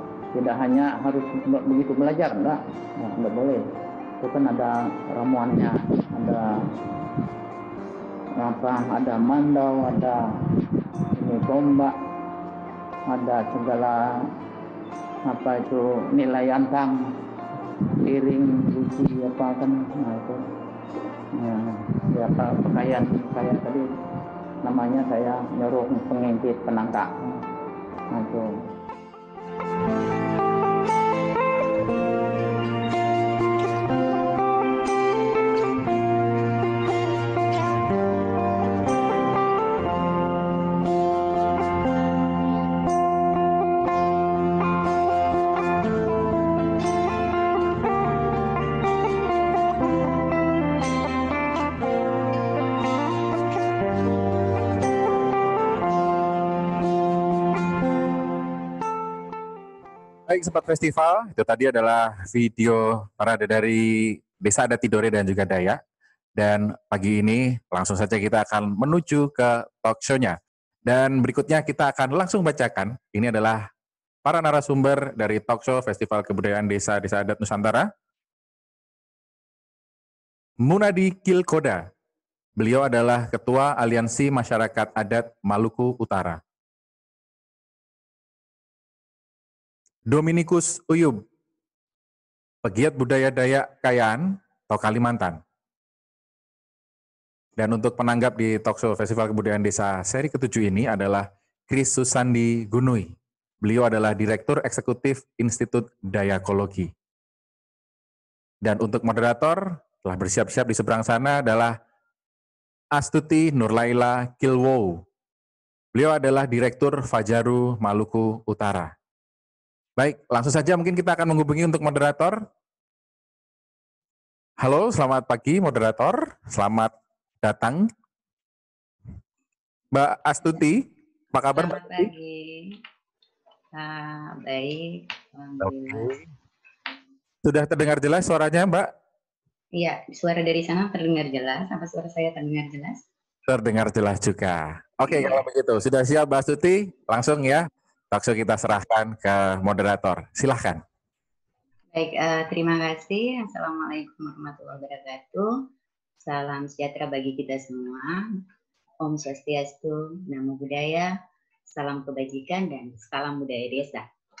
tidak hanya harus be- begitu belajar enggak. Nah, enggak boleh. Itu kan ada ramuannya ada apa ada mandau ada ini tombak ada segala apa itu nilai antang piring guci apa kan? Nah itu. Ya, ya apa pakaian saya tadi. Namanya saya nyuruh pengintip penangkap. Nah itu Baik, sempat festival, itu tadi adalah video parade dari Desa Adat Tidore dan juga Dayak. Dan pagi ini langsung saja kita akan menuju ke talk show-nya. Dan berikutnya kita akan langsung bacakan, ini adalah para narasumber dari talk show Festival Kebudayaan Desa Desa Adat Nusantara. Munadi Kilkoda, beliau adalah Ketua Aliansi Masyarakat Adat Maluku Utara. Dominikus Uyub, pegiat budaya Dayak Kayan atau Kalimantan. Dan untuk penanggap di talk show Festival Kebudayaan Desa seri ketujuh ini adalah Chris Susandi Gunui. Beliau adalah Direktur Eksekutif Institut Dayakologi. Dan untuk moderator, telah bersiap-siap di seberang sana adalah Astuti Nurlaila Kilwow. Beliau adalah Direktur Fajaru Maluku Utara. Baik, langsung saja mungkin kita akan menghubungi untuk moderator. Halo, selamat pagi moderator. Selamat datang. Mbak Astuti, apa kabar Mbak Selamat Astuti? pagi. Ah, baik. Alhamdulillah. Sudah terdengar jelas suaranya Mbak? Iya, suara dari sana terdengar jelas. Apa suara saya terdengar jelas? Terdengar jelas juga. Oke, Iya. kalau begitu. Sudah siap Mbak Astuti? Langsung ya. Langsung kita serahkan ke moderator. Silahkan. Baik, eh, terima kasih. Assalamualaikum warahmatullahi wabarakatuh. Salam sejahtera bagi kita semua. Om Swastiastu, Namo Buddhaya, salam kebajikan, dan salam budaya desa.